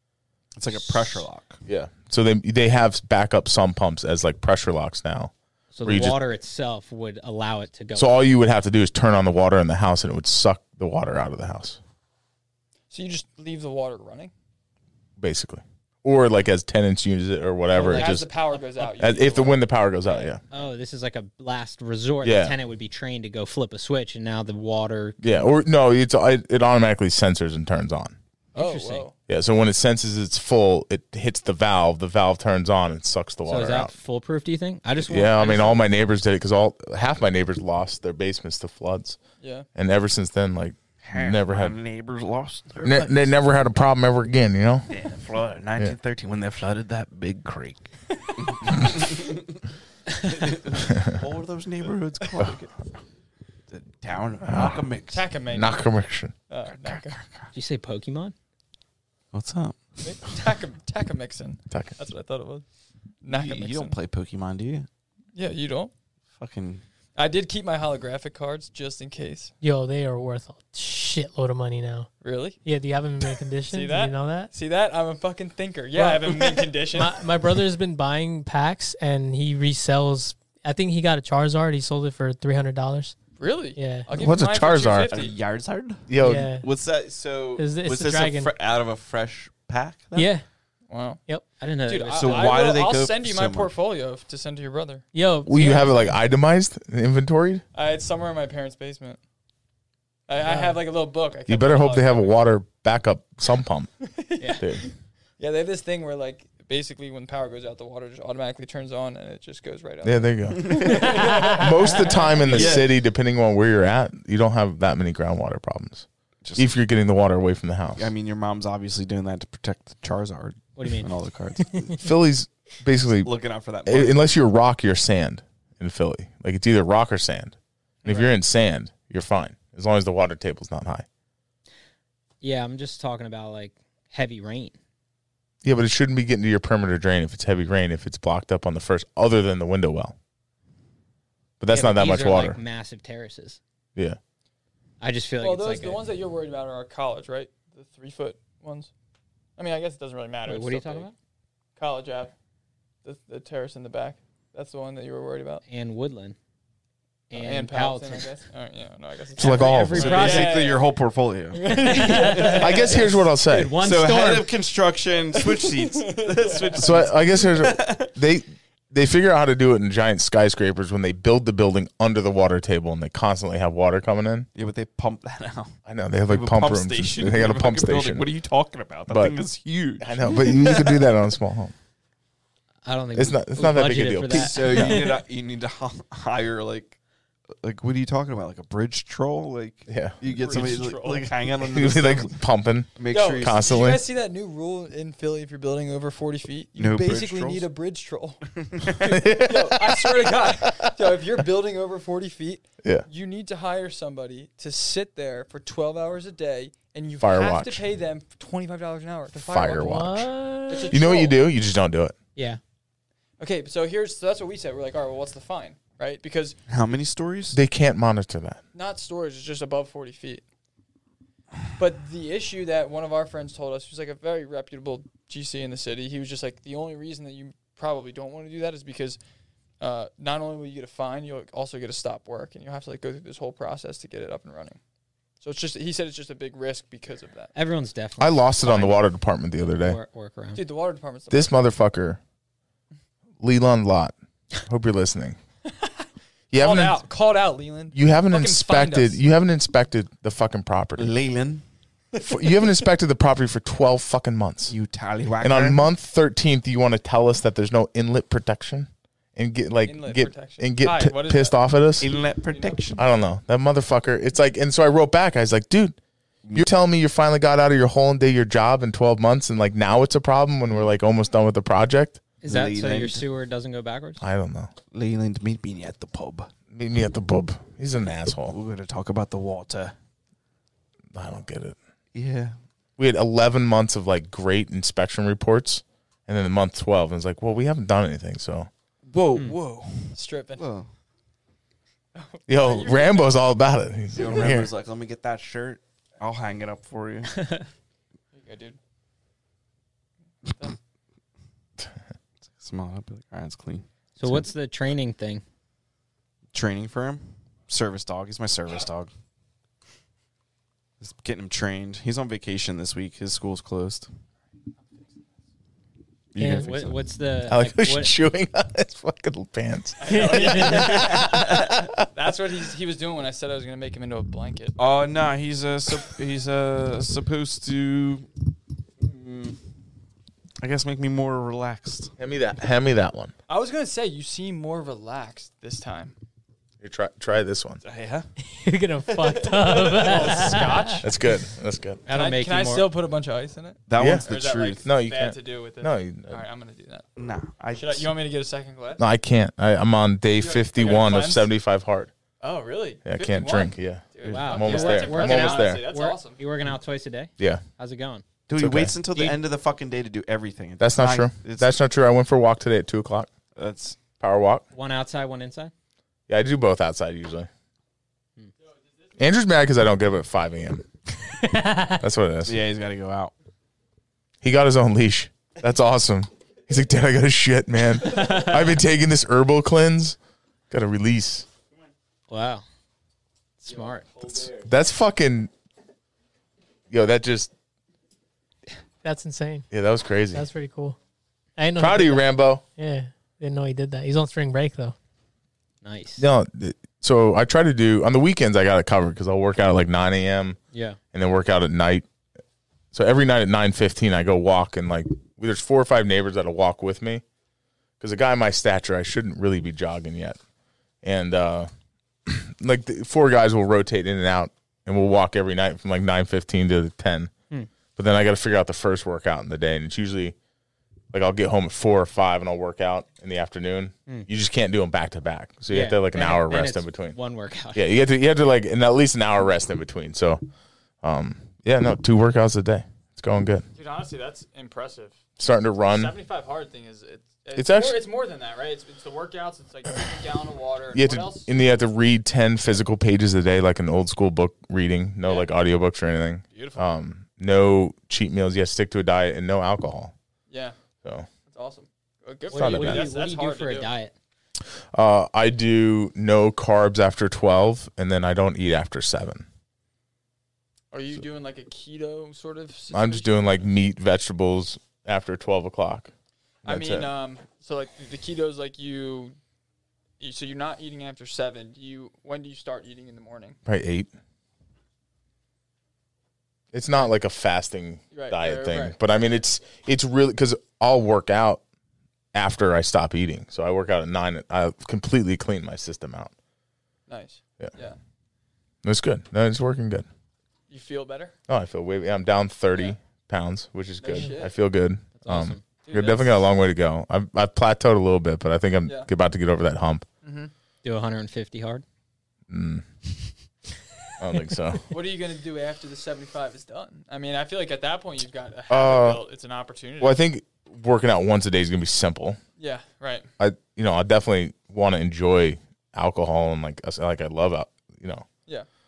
It's like a pressure lock. Yeah. So they they have backup sump pumps as like pressure locks now. So Where you the just- water itself would allow it to go So all you would have to do is turn on the water in the house, and it would suck the water out of the house, So you just leave the water running? basically. Or like as tenants use it or whatever, Like, it as just the power goes out. you as, leave if the water- when the power goes out, yeah, Oh, this is like a last resort. Yeah. The tenant would be trained to go flip a switch, and now the water. yeah. Or no, it's it, it automatically sensors and turns on. Oh, Interesting. whoa. Yeah. So when it senses it's full, it hits the valve. The valve turns on and sucks the So water is that out. foolproof? Do you think? I just want, Yeah, I mean, just- all my neighbors did it because all half my neighbors lost their basements to floods, Yeah. and ever since then, like, never had neighbors lost their ne- they never had a problem ever again. You know? yeah, flood in 1913 when they flooded that big creek. what were those neighborhoods called? Ah. again? the town of Alchemix. Takamane. Not commission. Uh, Naka- Did you say Pokemon? What's up? Taka- Takamixin. Taka- That's what I thought it was. You, Nakamixin. you don't play Pokemon, do you? Yeah, you don't. Fucking I did keep my holographic cards just in case. Yo, they are worth a shitload of money now. Really? Yeah, do you have them in mint condition? See Do that? You know that? See that? I'm a fucking thinker. Yeah, I have a mean condition. My, my brother's been buying packs and he resells. I think he got a Charizard. He sold it for three hundred dollars. Really? Yeah, I'll give What's you a mine for Charizard? a 250. Yarzard. Yo, yeah, What's that? So Is it- it's was the this a dragon. fr- out of a fresh pack? then? yeah. Wow. I didn't know. Dude, there was- I, So I why do will- they I'll go send you so my much? portfolio f- to send to your brother. Yo, will you have it like itemized, inventoried? Uh, it's somewhere in my parents' basement. I, I have like a little book. I You kept better it hope they locked. have a water backup sump pump. Yeah. Dude. Yeah, they have this thing where like basically when power goes out, the water just automatically turns on and it just goes right out. Yeah, there you go. Most of the time in the Yeah. city, depending on where you're at, you don't have that many groundwater problems. Just- if you're getting the water away from the house. I mean, your mom's obviously doing that to protect the Charizard. What do you mean? And all the cards. Philly's basically Looking out for that. Uh, unless you're rock, you're sand in Philly. Like it's either rock or sand. And if you're in sand, you're fine as long as the water table's not high. yeah, I'm just talking about like heavy rain. Yeah, but it shouldn't be getting to your perimeter drain if it's heavy rain if it's blocked up on the first, other than the window well. But that's Yeah, not but that much these are, like, water. massive terrases. yeah, I just feel like well, it's those like the a- ones that you're worried about are college, right? The three foot ones. I mean, I guess it doesn't really matter. Wait, It's what are you still talking big. about? College Ave, the, the terrace in the back. That's the one that you were worried about. And Woodland. Uh, And, Powellton, Powellton. I guess. All right, yeah, no, I guess it's so like all. Of every them. So project- basically, your whole portfolio. I guess here's what I'll say. One so storm. head of construction, switch seats. switch. So I, I guess here's they they figure out how to do it in giant skyscrapers when they build the building under the water table and they constantly have water coming in. Yeah, but they pump that out. I know they have They like have a pump, rooms. and- They got a in the pump fucking building. station. What are you talking about? That But- thing is huge. I know, but you could do that on a small home. I don't think It's we- not- it's we not that big a budgeted deal. for Peace. that. So you need to, you need to h- hire like like what are you talking about? Like a bridge troll? Like Yeah, you get Bridge somebody to, like, troll. like hang out on You'd be the like pumping. make Yo, sure you Con- Constantly. Did you guys see that new rule in Philly? If you're building over 40 feet, you No bridge basically trolls? need a bridge troll. yo, I swear to God, yo, if you're building over 40 feet, Yeah. you need to hire somebody to sit there for 12 hours a day, and you Fire have to watch. pay them 25 dollars an hour to Fire fire watch. watch. What? It's a You know what you troll. do? You just don't do it. Yeah. Okay, so here's so that's what we said. We're like, all right, well, what's the fine, right? Because How many stories? They can't monitor that. not storage is just above 40 feet. But the issue that one of our friends told us, who's like a very reputable GC in the city, he was just like, the only reason that you probably don't want to do that is because uh, not only will you get a fine, you'll also get a stop work, and you'll have to like go through this whole process to get it up and running. So it's just he said it's just a big risk because of that. Everyone's definitely. I lost it on the water department the other day. Work, work around. Dude, the water department's the This motherfucker, Leland Lot. Hope you're listening. You called haven't out, called out, Leland. you haven't Fucking find inspected us. you haven't inspected the fucking property. Leyland, For- you haven't inspected the property for twelve fucking months. you tallywhacker. And on month thirteenth, you want to tell us that there's no inlet protection and get like Inlet get protection. and get Hi, pi- what is pissed that? off at us. inlet protection. I don't know that motherfucker. It's like, and so I wrote back. I was like, dude, you're telling me you finally got out of your whole and did your job in twelve months, and like now it's a problem when we're like almost done with the project. Is that so your Leland. sewer doesn't go backwards? I don't know. Leyland, meet me at the pub. Meet me at the pub. He's an asshole. We're going to talk about the water. I don't get it. Yeah. We had eleven months of like great inspection reports, and then month twelve, and it's like, well, we haven't done anything. So, Whoa, whoa, Stripping. Hmm. whoa. yo, Rambo's all about it. He's Yo, over here. Rambo's like, let me get that shirt. I'll hang it up for you. There you go, dude. Smile. I'll be like, all right, it's clean. So what's the training thing? Training for him. Service dog. He's my service dog. Just getting him trained. He's on vacation this week. His school's closed. You Yeah, can fix what, it. what's the I like who's what- chewing on his fucking pants. That's what he's, he was doing when I said I was gonna make him into a blanket. Oh no, he's uh, sup- he's uh, supposed to, mm, I guess, make me more relaxed. Hand me that. Hand me that one. I was gonna say you seem more relaxed this time. Here, try try this one. Yeah, You're gonna fucked up. Scotch. That's good. That's good. That'll Can I, make can you I more. still put a bunch of ice in it? that Yeah. one's Or the is that truth. like No, you bad can't. to do with it? No, you, All right, I'm gonna do that. nah, I, Should I, you want me to get a second glass? No, I can't. I, I'm on day gotta 51 of cleanse? 75 hard. Oh, really? Yeah, I can't 51? drink. Yeah. Dude, Wow. I'm almost Yeah, there. we're I'm getting almost out, there. honestly. That's Work- awesome. You working out twice a day? Yeah. How's it going? dude, It's he okay. waits until the You- end of the fucking day to do everything. That's not I- true. it's- That's not true. I went for a walk today at 2 o'clock. that's Power walk. One outside, one inside. Yeah, I do both outside usually. Andrew's mad because I don't get up at 5 a.m. That's what it is. yeah. He's got to go out. He got his own leash. That's awesome. He's like, Dad, I got to shit, man. I've been taking this herbal cleanse. Got to release. Wow. Smart. That's fucking. Yo, that just. That's insane. Yeah, that was crazy. That's pretty cool. I didn't know. Proud of you, Rambo. Yeah, didn't know he did that. He's on spring break though. Nice. No, th- so I try to do on the weekends. I got it covered because I'll work out at like nine a.m. Yeah. and then work out at night. So every night at nine fifteen, I go walk and like there's four or five neighbors that'll walk with me because a guy my stature, I shouldn't really be jogging yet. And uh, like the four guys will rotate in and out, and we'll walk every night from like nine fifteen to ten. Hmm. But then I got to figure out the first workout in the day, and it's usually like I'll get home at four or five, and I'll work out in the afternoon. You just can't do them back to back, so you have to have like an Hmm. And- hour and rest in it's between. One workout. Yeah, you have to you have to like and at least an hour rest in between. So, um, yeah, no, two workouts a day. It's going good. Dude, honestly, that's impressive. Starting to run. 75 hard thing is it's it's, It's actually- more, it's more than that, right? It's, it's the workouts. It's like drinking a gallon of water. You have what to, else? and you have to read ten physical pages a day, like an old school book reading. No, like audiobooks or anything. Beautiful. Um, no cheat meals. Yes, stick to a diet and no alcohol. yeah, So, that's awesome. Uh, Good What for do you. you, what do you, That's, what do that's you do hard for to a do. diet? uh, I do no carbs after twelve, and then I don't eat after seven. Are you doing like a keto sort of? I'm just situation? doing like meat, vegetables after twelve o'clock. That's I it. mean, um, So like the keto's like you, you so you're not eating after seven. You when do you start eating in the morning? Probably eight. It's not like a fasting Right, diet right, thing, right. but I mean it's it's really because I'll work out after I stop eating. So I work out at nine. I completely clean my system out. Nice. It's good. No, it's working good. You feel better. Oh, I feel way. I'm down thirty Yeah. pounds, which is No good. shit. I feel good. That's awesome. I've definitely got a long way to go. I've, I've plateaued a little bit, but I think I'm Yeah. about to get over that hump. Mm-hmm. Do 150 hard. Mm. I don't think so. mm-hmm. What are you gonna do after the seventy-five is done? I mean, I feel like at that point you've got a habit Uh, built. It's an opportunity. Well, I think working out once a day is gonna be simple. Yeah. Right. I you know I definitely want to enjoy alcohol and like I s- like I love out you know Yeah.